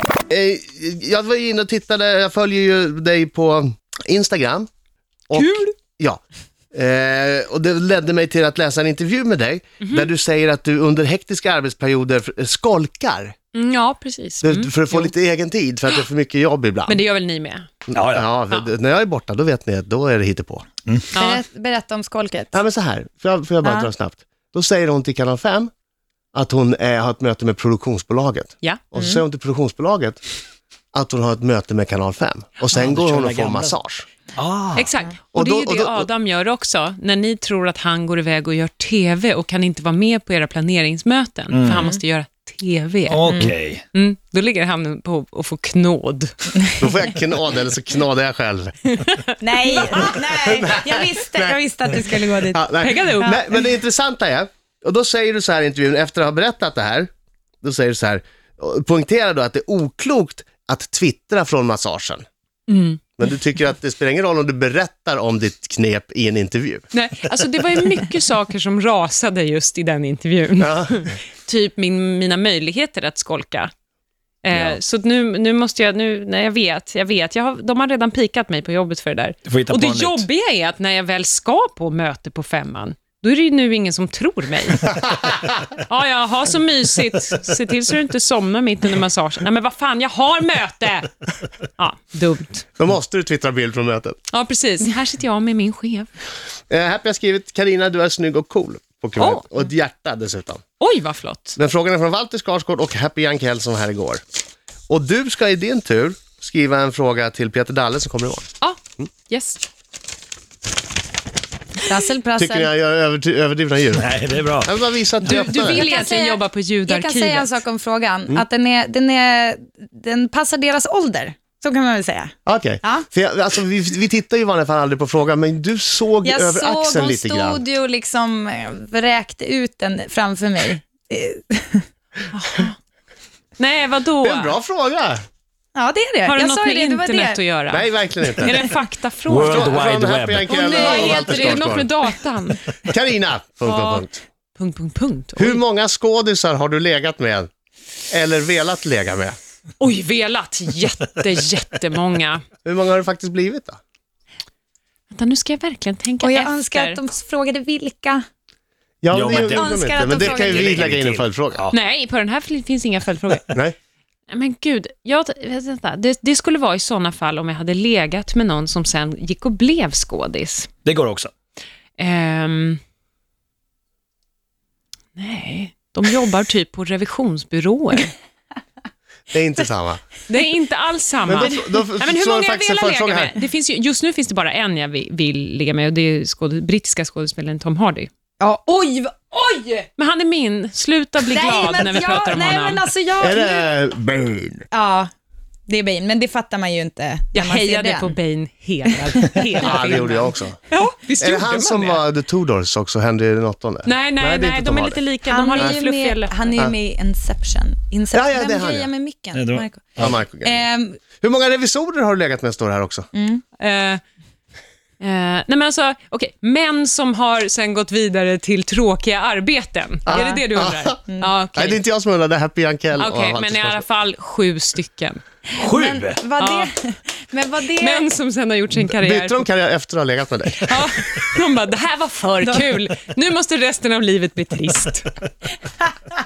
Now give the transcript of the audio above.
Eh, jag var ju inne och tittade, jag följer ju dig på Instagram. Och, Kul! Ja. Eh, och det ledde mig till att läsa en intervju med dig, där du säger att du under hektiska arbetsperioder f- skolkar Mm, Ja, precis. du- Mm. för att få lite egen tid för att det är för mycket jobb ibland. Men det gör väl ni med? Ja, ja. Ja, för, när jag är borta, då vet ni att då är det hittepå. Ja. Berätta, berätta om skolket. Ja, men så här, får jag, får jag bara Ja. dra snabbt. Då säger hon till Kanal 5 att hon eh, har ett möte med produktionsbolaget. ja. Och så säger hon till produktionsbolaget att hon har ett möte med Kanal 5. Och sen Ja, går det hon kör och får gamla. massage. Ah. Exakt. Och, Och det då- är ju och det då- och- Adam gör också, när ni tror att han går iväg och gör TV och kan inte vara med på era planeringsmöten, för Mm. han måste göra TV. Ah, Okej. Mm, då ligger han på och får knåd. Då får jag knåda eller så knådar jag själv. Nej, nej, jag visste, jag visste att du skulle gå dit. Ja, nej. Peggade upp. Nej, men det intressanta är, och då säger du så här i intervjun, efter att ha berättat det här, då säger du så här, och poängterar då att det är oklokt att twittra från massagen. Mm. Men du tycker att det spelar ingen roll om du berättar om ditt knep i en intervju. Nej, alltså det var ju mycket saker som rasade just i den intervjun. typ min, mina möjligheter att skolka. Eh, Så att nu, nu måste jag, nu, nej jag vet, jag vet, jag har, de har redan pikat mig på jobbet för det där. Du får hitta Och på det nytt. jobbiga är att när jag väl ska på möte på femman, då är det ju nu ingen som tror mig. ja, ja, ha så mysigt. Se till så du inte somnar mitt under massagen. Nej, men vad fan, jag har möte! Ja, dumt. Då måste du twittra bild från mötet. Ja, precis. Här sitter jag med min chef. Eh, här har jag skrivit, Karina du är snygg och cool på kuvertet. Åh. Och ett hjärta dessutom. Oj, vad flott. Men frågan är från Walter Skarsgård och Happy Jank Hellson här igår. Och du ska i din tur skriva en fråga till Peter Dalle som kommer imorgon. Ja, yes. Prassel, prassel. Tycker ni jag gör övert- överdrivna ljud? Nej, det är bra. Jag vill bara visa att du, Du vill kan egentligen säga- jobba på Jag kan säga en ljudarkivet. sak om frågan, att den, är, den, är, den passar deras ålder. Så kan man väl säga. Okej. Ja. För jag- Alltså, vi, vi tittar ju i vanliga fall aldrig på frågan, men du såg Jag över såg, axeln hon lite grann. stod ju och liksom eh, vräkte ut den framför mig. Eh, Nej, vadå? Det är en bra fråga. Ja, det är det. Har det jag något sa ju med det, det var internet det. att göra? Nej, verkligen inte. Är det en faktafråga? World Från- Wide från Happy Web. Jank Åh Hellson och nej, Walter helt det är något med Skarsgård. datan. Karina, punkt, Ja. punkt, punkt. Punkt, punkt, punkt. Hur många skådisar har du legat med? Eller velat lägga med? Oj, velat. Jätte, jättemånga. Hur många har det faktiskt blivit då? Vänta, nu ska jag verkligen tänka Och jag efter. önskar att de frågade vilka. Ja, Jo, men men det, det- gjorde de Önskar inte, att men de det kan ju frågade. vi Det lägger lägga vi in en till. följdfråga. Ja. Nej, på den här finns inga följdfrågor. Nej. Nej, Men gud, jag, vänta, det, det skulle vara i sådana fall om jag hade legat med någon som sen gick och blev skådis. Det går också. Ehm, nej, de jobbar typ på revisionsbyråer. Det är inte samma. Det är inte alls samma. Men då- då- Nej, men hur så många faktiskt en jag velat följdfråga leka här. med? Det finns ju, just nu finns det bara en jag vi- vill ligga med och det är skåd, brittiska skådespelaren Tom Hardy. Ja, oj, vad- oj! Men han är min. Sluta bli glad när vi jag, pratar om nej, honom. Men alltså jag, Är det Bane? Ja, det är Bane, men det fattar man ju inte. när jag man ser hejade den. på Bane hela, hela Ja, det filmen. gjorde jag också. Ja, visst Är det gjorde han man som det? var The Tudors också, Henry den åttonde? Nej, nej, nej, det inte de Tom är Hardy. lite lika. De Han har är lite ju fluffiga med, läppar. han är ju med i Inception. Inception. Ja, ja, det är Vem han, grejar ja. med Nej, micken? det var- Marco. Ja, Marco. Eh. Ehm, Mm. Hur många revisorer har du legat med står det här också? Eh, Eh, nej men alltså, okej, män som har sen gått vidare till tråkiga arbeten. Är det det du undrar? Ja, okej. Ah. Mm. Ah, Nej, det är inte jag som undrar, Happy Jankell. Okej, men i alla fall sju stycken. Sju! Men vad det... Men vad det... Män som sen har gjort sin karriär. Byter de karriär efter att ha legat med dig? Ja, de bara, det här var för kul. Nu måste resten av livet bli trist.